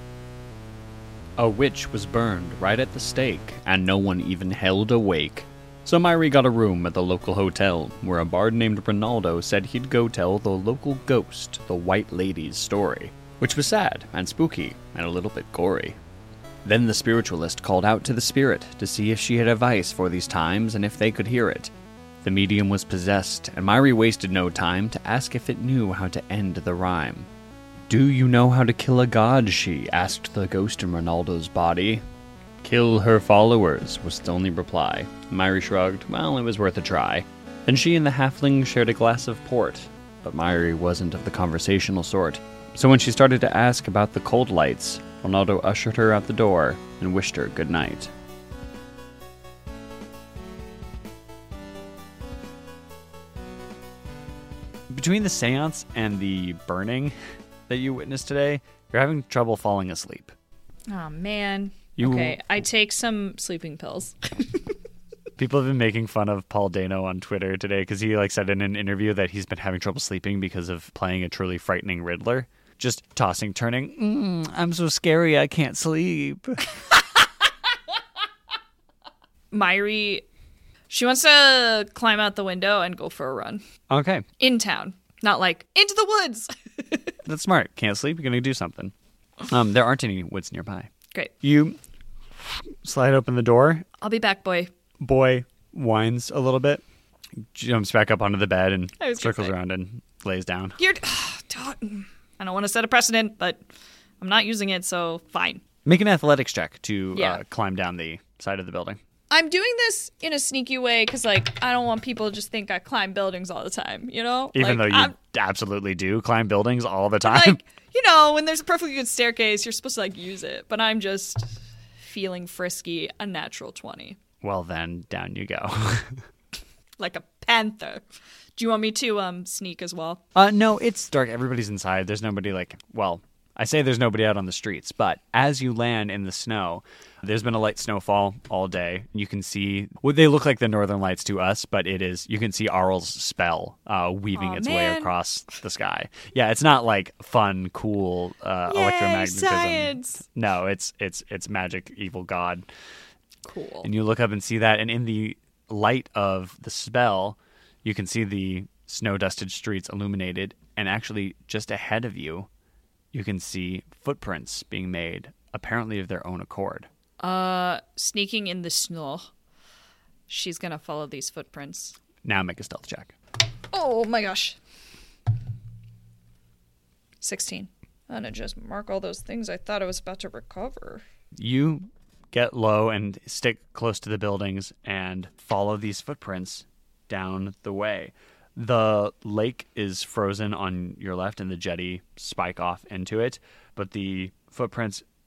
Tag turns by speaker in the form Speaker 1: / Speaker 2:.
Speaker 1: A witch was burned right at the stake, and no one even held a wake. So Myri got a room at the local hotel, where a bard named Ronaldo said he'd go tell the local ghost the White Lady's story, which was sad and spooky and a little bit gory. Then the spiritualist called out to the spirit to see if she had advice for these times and if they could hear it. The medium was possessed, and Myri wasted no time to ask if it knew how to end the rhyme. Do you know how to kill a god? she asked the ghost in Ronaldo's body. Kill her followers was the only reply. Myri shrugged, well, it was worth a try. Then she and the halfling shared a glass of port, but Myri wasn't of the conversational sort. So when she started to ask about the cold lights, Ronaldo ushered her out the door and wished her good night. Between the seance and the burning that you witnessed today, you're having trouble falling asleep.
Speaker 2: Oh man.
Speaker 1: You-
Speaker 2: okay, I take some sleeping pills.
Speaker 1: People have been making fun of Paul Dano on Twitter today because he like said in an interview that he's been having trouble sleeping because of playing a truly frightening Riddler, just tossing, turning. Mm, I'm so scary, I can't sleep.
Speaker 2: Myri, she wants to climb out the window and go for a run
Speaker 1: okay,
Speaker 2: in town, not like into the woods.
Speaker 1: that's smart. Can't sleep, you're gonna do something. Um, there aren't any woods nearby.
Speaker 2: Great.
Speaker 1: You slide open the door.
Speaker 2: I'll be back, boy.
Speaker 1: Boy whines a little bit, jumps back up onto the bed and
Speaker 2: I was gonna
Speaker 1: circles
Speaker 2: say.
Speaker 1: around and lays down.
Speaker 2: You're. don't- I don't want to set a precedent, but I'm not using it, so fine.
Speaker 1: Make an athletics check to
Speaker 2: Yeah.
Speaker 1: uh, climb down the side of the building.
Speaker 2: I'm doing this in a sneaky way because, like, I don't want people to just think I climb buildings all the time, you know?
Speaker 1: Even
Speaker 2: like,
Speaker 1: though you
Speaker 2: I'm-
Speaker 1: absolutely do climb buildings all the time.
Speaker 2: like you know when there's a perfectly good staircase you're supposed to like use it but i'm just feeling frisky a natural 20
Speaker 1: well, then down you go.
Speaker 2: like a panther do you want me to um sneak as well
Speaker 1: uh, no, it's dark. Everybody's inside. There's nobody like, well, I say there's nobody out on the streets, but as you land in the snow, there's been a light snowfall all day. You can see well, they look like the northern lights to us, but it is you can see Arl's spell uh, weaving
Speaker 2: Aw,
Speaker 1: its way
Speaker 2: man.
Speaker 1: across the sky. Yeah, it's not like fun, cool uh,
Speaker 2: Yay,
Speaker 1: electromagnetism.
Speaker 2: science.
Speaker 1: No, it's it's it's magic, evil god.
Speaker 2: cool
Speaker 1: and you look up and see that and in the light of the spell you can see the snow-dusted streets illuminated and actually just ahead of you you can see footprints being made apparently of their own accord
Speaker 2: uh sneaking in the snow she's gonna follow these footprints
Speaker 1: now make a stealth check
Speaker 2: oh my gosh 16 i'm gonna just mark all those things i thought i was about to recover
Speaker 1: you get low and stick close to the buildings and follow these footprints down the way. The lake is frozen on your left and the jetty spike off into it, but the footprints